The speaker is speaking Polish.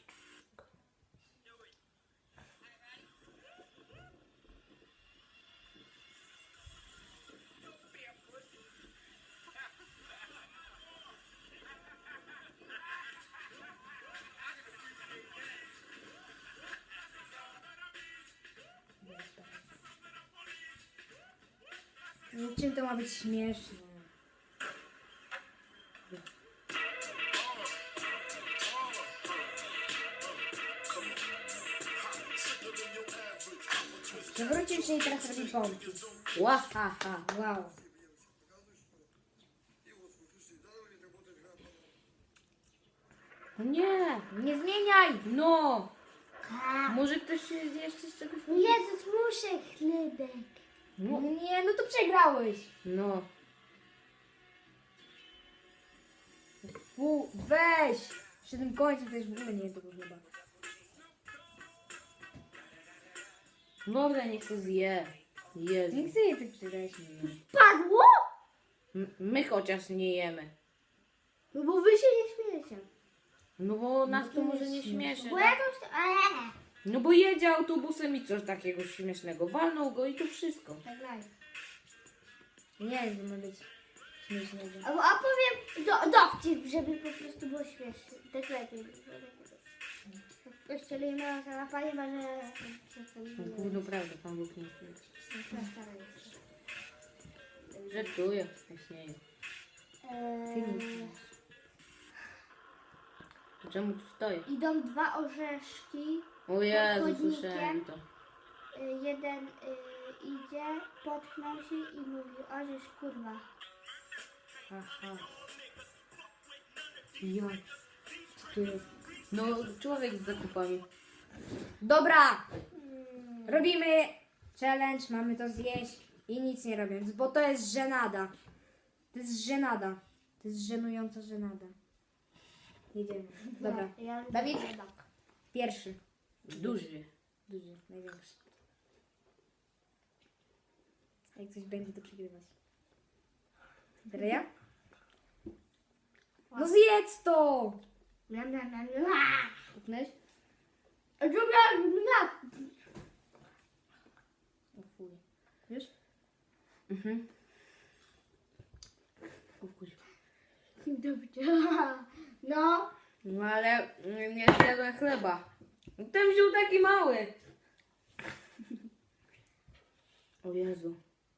No czym to ma być śmieszne? Przewrócił się i teraz robi pompki. Ła. Ha, ha, wow. No nie. Nie zmieniaj! No. Może ktoś się jeszcze z czegoś... Jezus, muszę chlebek. No No. nie, no to przegrałeś. No. Fu, weź! Przy tym końcu to już w ogóle nie jest tego chleba. Dobra, niech to zje. Jezu. Nie chcę jej tak przegrać. Padło? M- My chociaż nie jemy. No bo wy się nie śmiejecie. No bo nas to to może jest nie śmieszy. Bo tak? jakoś to... Eee. No bo jedzie autobusem i coś takiego śmiesznego. Walnął go i to wszystko. Tak live. Nie wiem, co ma być śmiesznego. A, a powiem do, dowcip, żeby po prostu było śmieszne. Tak lepiej. Nie ma na paliwa, że... No gówno prawda, Pan Bóg nie śmieje. Eee, Żartuję, ja śmieję. Ty nie śmiesz. To czemu tu stoję? Idą dwa orzeszki. O Jezu, Chodnikiem. słyszałem to. Y, Jeden y, idzie, potknął się i mówi, orzesz kurwa. Aha. Ja. Co tu jest? No, człowiek z zakupami. Dobra! Robimy challenge, mamy to zjeść i nic nie robiąc, bo to jest żenada. To jest żenada. To jest żenująca żenada. Jedziemy. Dobra. Ja, ja Dawid? tak. Pierwszy. Duży. Duży, największy. Jak coś będzie, to przegrywać. Teraz ja? No zjedz to! Miam, miam, miam. Aaa! Kupnąłeś? A co miam, miam? O fuj. Już? Mhm. O kuźwa. Dobrze. No. No ale nie zjadłem chleba. Ten wziął taki mały. O Jezu.